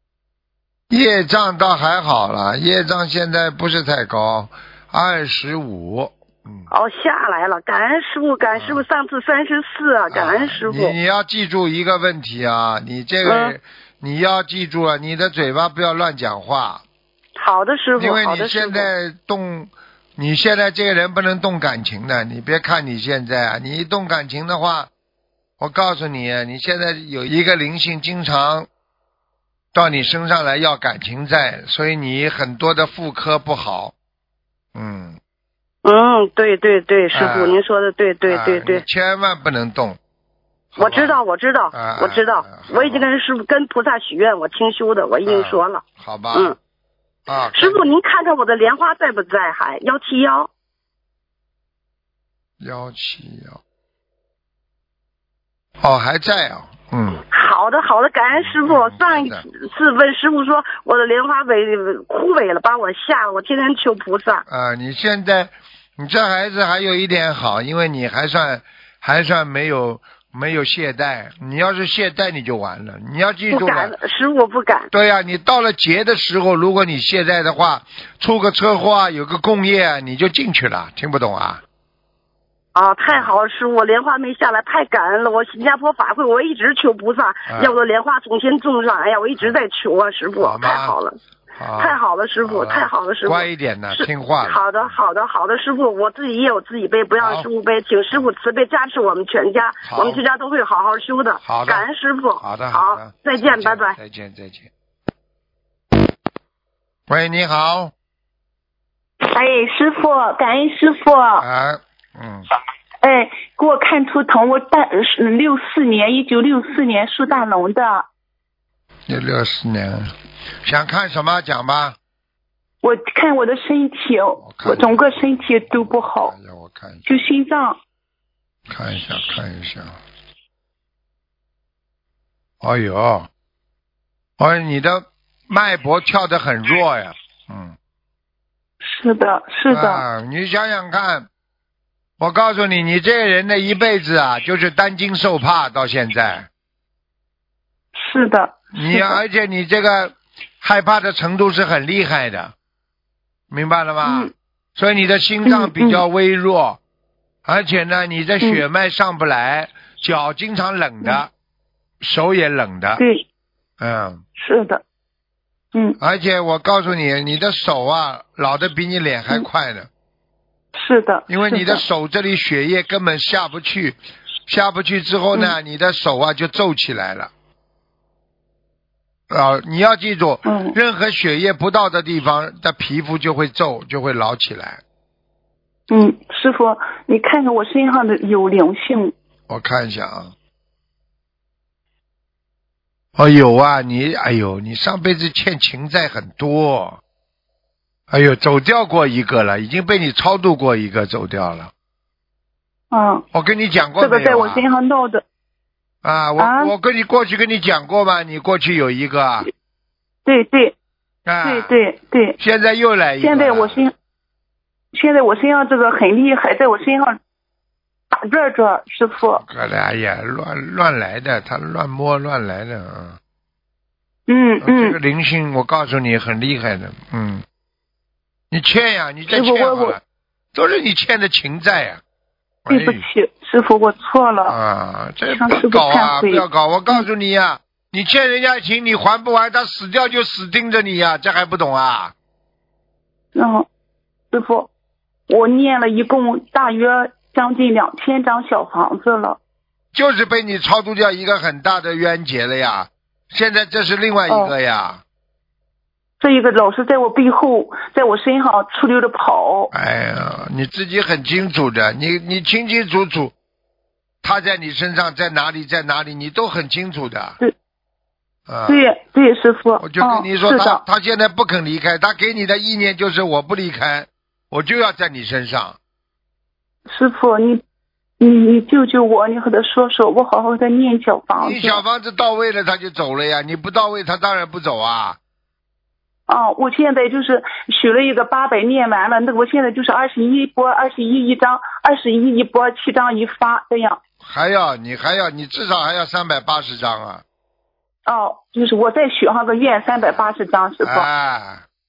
业障倒还好了，业障现在不是太高，二十五。嗯，哦，下来了，感恩师傅，感恩师傅，上次三十四啊，感恩师傅。啊啊你你要记住一个问题啊，你这个、嗯你要记住啊，你的嘴巴不要乱讲话，好的，师傅，因为好你的，师现傅。在动，你现在这个人不能动感情的。你别看你现在啊，你一动感情的话，我告诉你，啊你现在有一个灵性经常到你身上来要感情债，所以你很多的妇科不好。嗯，嗯，对对对，师傅，啊您说的对对啊对对你，千万不能动。好吧我知道，，我知道啊，我知道啊啊，我已经跟师傅跟菩萨许愿，我听修的，我已经啊说了。好吧。嗯，啊，师傅，您看看我的莲花在不在？还幺七幺，幺七幺。哦，还在啊。嗯。好的好的，感恩师傅。嗯上一真次问师傅说我的莲花萎枯萎了，把我吓，我天天求菩萨。啊，你现在你这孩子还有一点好，因为你还算还算没有没有懈怠。你要是懈怠，你就完了。你要记不住敢了。，师傅不敢。对呀、你到了劫的时候，如果你懈怠的话，出个车祸啊，有个共业啊，你就进去了。听不懂啊？啊，太好了，师傅，我莲花没下来，太感恩了。我新加坡法会，我一直求菩萨，要我的莲花重新种上。哎呀，我一直在求啊，师傅啊好，吗太好了，啊，太好了，师傅，了太好了，师傅。乖一点呢，是听话了。好的，好的，好的，师傅，我自己也有自己背，不好让师傅背，请师傅慈悲加持我们全家，好我们全家都会好好修的。好的感恩师傅。好的，好的，，再见，拜拜。再见，再见。喂，你好，哎，师傅，感恩师傅，啊，嗯，哎，给我看图腾，我大六四年，一九六四年属大龙的，六六十年，想看什么讲吧？我看我的身体，哦看我整个身体都不好哎，呀，我看一下，就心脏，看一下，看一下。哎呦，哎，你的脉搏跳得很弱呀，嗯，是的，是的，啊，你想想看，我告诉你，你这个人的一辈子啊，就是担惊受怕到现在，是的，你哎 而且你这个害怕的程度是很厉害的，明白了吗？嗯所以你的心脏嗯比较微弱，而且呢，你的血脉上不来，脚经常冷的，手也冷的，嗯对，嗯，是的，嗯，而且我告诉你，你的手啊老的比你脸还快嗯呢，是的，因为你的是手这里血液根本下不去，下不去之后嗯呢，你的手啊就皱起来了。啊，你要记住，嗯任何血液不到的地方的皮肤就会皱，就会老起来。嗯，师傅，你看看我身上的有灵性，我看一下啊。哦，有啊，你哎呦，你上辈子欠情债很多，哎呦，走掉过一个了，已经被你超度过一个，走掉了。嗯，我跟你讲过这没有、个啊？在我身上闹的，啊，我啊我跟你过去跟你讲过吧，你过去有一个啊对对啊，对。对对，现在又来一啊个了。现在我身，现在我身上这个很厉害，在我身上打转转，师傅，可能哎呀，乱乱来的，他乱摸乱来的啊。嗯这个嗯，灵性，我告诉你，很厉害的，嗯。你欠呀，你再师欠傅哎我好了，都是你欠的情债呀、哎对不起，师傅我错了，啊，这上不次不搞啊，忏不悔嗯要搞！我告诉你呀、你欠人家情，你还不还，他死掉就死盯着你呀、这还不懂啊？然后嗯师傅，我念了一共大约将近两千张小房子了，就是被你超度掉一个很大的冤结了呀！现在这是另外一个哦呀，这一个老是在我背后，在我身上出溜的跑，哎呀，你自己很清楚的，你你清清楚楚，他在你身上在哪里在哪里，你都很清楚的。对。啊。对对，师傅，我就跟你说，嗯、是他的，他现在不肯离开，他给你的意念就是我不离开，我就要在你身上。师傅你。你你救救我！你和他说说，我好好的念小房子。你小房子到位了，他就走了呀。你不到位，他当然不走啊。啊，我现在就是许了一个八百，念完了，那个我现在就是二十一波，二十一一张，二十一一波，七张一发这样。还要你还要你至少还要三百八十张啊！哦，就是我再许上个愿，三百八十张，师傅。哎，